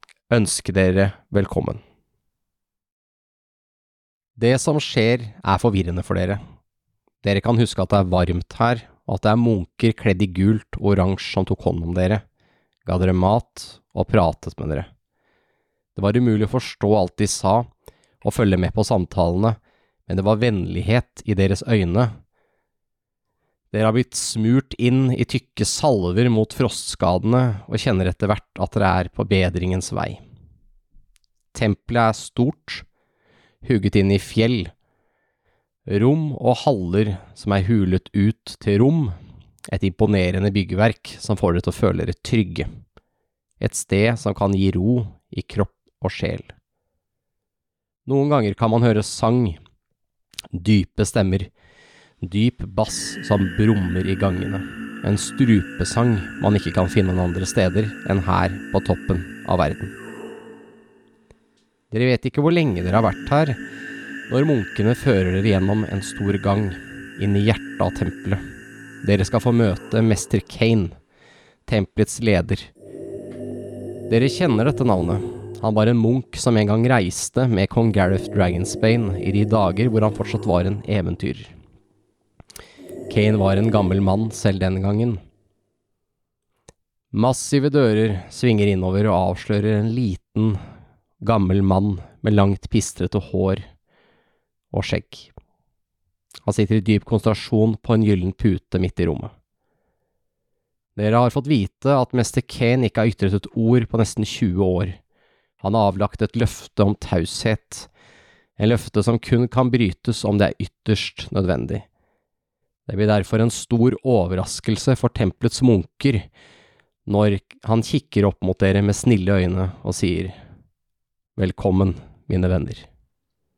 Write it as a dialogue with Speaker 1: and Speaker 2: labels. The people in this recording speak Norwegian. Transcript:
Speaker 1: ønske dere velkommen. Det som skjer er forvirrende for dere. Dere kan huske at det er varmt her, og at det er munker kledd i gult og oransje som tok hånd om dere, ga dere mat og pratet med dere. Det var umulig å forstå alt de sa og følge med på samtalene, men det var vennlighet i deres øyne. Dere har blitt smurt inn i tykke salver mot frostskadene og kjenner etter hvert at dere er på bedringens vei. Tempelet er stort, hugget inn i fjell. Rom og haller som er hulet ut til rom. Et imponerende byggverk som får dere til å føle dere trygge. Et sted som kan gi ro i kropp og sjel. Noen ganger kan man høre sang. Dype stemmer. Dyp bass som brummer i gangene. En strupesang man ikke kan finne noen andre steder enn her på toppen av verden. Dere vet ikke hvor lenge dere har vært her, når munkene fører dere gjennom en stor gang, inn i hjertet av tempelet. Dere skal få møte Mester Kane, tempelets leder. Dere kjenner dette navnet. Han var en munk som en gang reiste med kong Gareth Dragonsbane i de dager hvor han fortsatt var en eventyrer. Kane var en gammel mann selv den gangen. Massive dører svinger innover og avslører en liten, gammel mann med langt pistrete hår og skjegg. Han sitter i dyp konsentrasjon på en gyllen pute midt i rommet. Dere har fått vite at mester Kane ikke har ytret et ord på nesten 20 år. Han har avlagt et løfte om taushet, en løfte som kun kan brytes om det er ytterst nødvendig. Det blir derfor en stor overraskelse for tempelets munker når han kikker opp mot dere med snille øyne og sier Velkommen, mine venner.